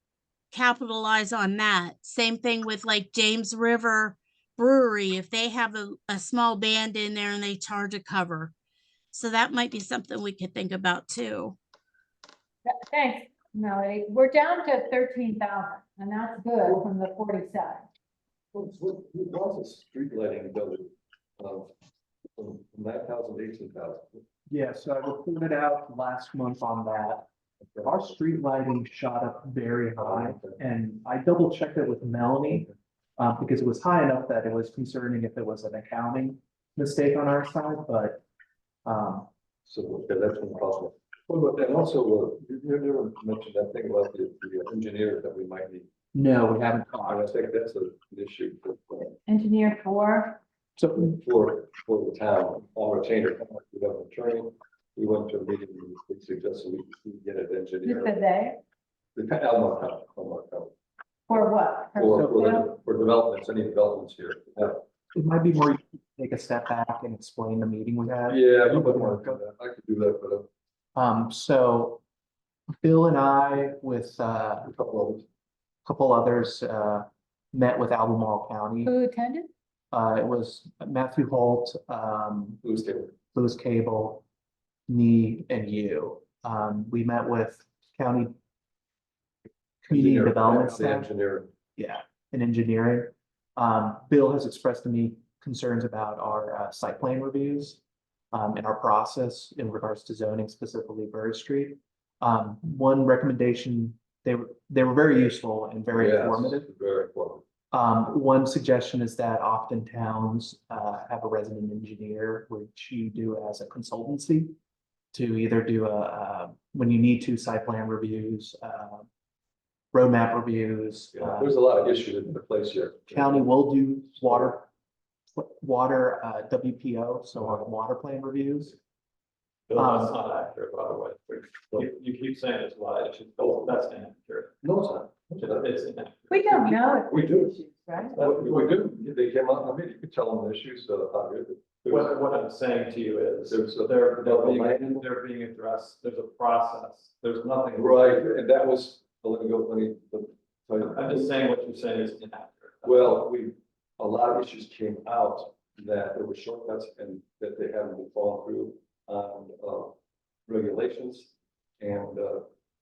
capitalize on that? Same thing with like James River Brewery, if they have a, a small band in there and they charge a cover. So that might be something we could think about too. Th- thanks, Melody. We're down to thirteen thousand, and that's good from the forty-seven. What's, what, who wants a street lighting building, um, from nine thousand to eighteen thousand? yeah, so I reported out last month on that. Our street lighting shot up very high and I double checked it with Melanie. Uh, because it was high enough that it was concerning if it was an accounting mistake on our side, but. Um, So, okay, that's impossible. What about that, also, uh, you, you never mentioned that thing about the, the uh, engineer that we might need, no, we haven't I caught. would think that's a- an issue for, for- Engineer four, So for, for the town, on retainer, we have an attorney. We went to a meeting, and we suggested we we get an who engineer, said they, the, Elmore County, Elmore County, for what? For- for, for, the- for developments, any developments here, yeah. it might be more, to take a step back and explain the meeting we had. Yeah, but more, I could do that, but uh, a Um, so Bill and I with uh, a couple of, couple others uh, met with Albemarle County. Who attended? Uh, it was Matthew Holt, um, who's there? Louis Cable, me and you. Um, we met with county community Engineer, development that's The staff, engineer, yeah, and engineering. Um, Bill has expressed to me concerns about our uh, site plan reviews um, and our process in regards to zoning specifically Bird Street. Um, one recommendation, they were, they were very useful and very Yes, informative. Very informative. Um, one suggestion is that often towns, uh, have a resident engineer, which you do as a consultancy. To either do a, uh, when you need to site plan reviews, uh, roadmap reviews. Yeah, uh, There's a lot of issues in the place here. County will do water, water, uh, WPO, so our water plan reviews. Bill, that's Um, not accurate, by the way. You, you keep saying it's a lot of issues, Bill, that's inaccurate. No, it's not. It's inaccurate. We don't know. if We do. issues, Right? What we do, they came out, I mean, you could tell them the issues, uh, how good. What, what I'm saying to you is, There's uh, a- they're, they're being, Land. they're being addressed, there's a process, there's nothing. Right, and that was, let me go, let me. let me- I'm just saying what you're saying is inaccurate. Well, we, a lot of issues came out that there were shortcuts and that they haven't been following through on uh, regulations. And uh,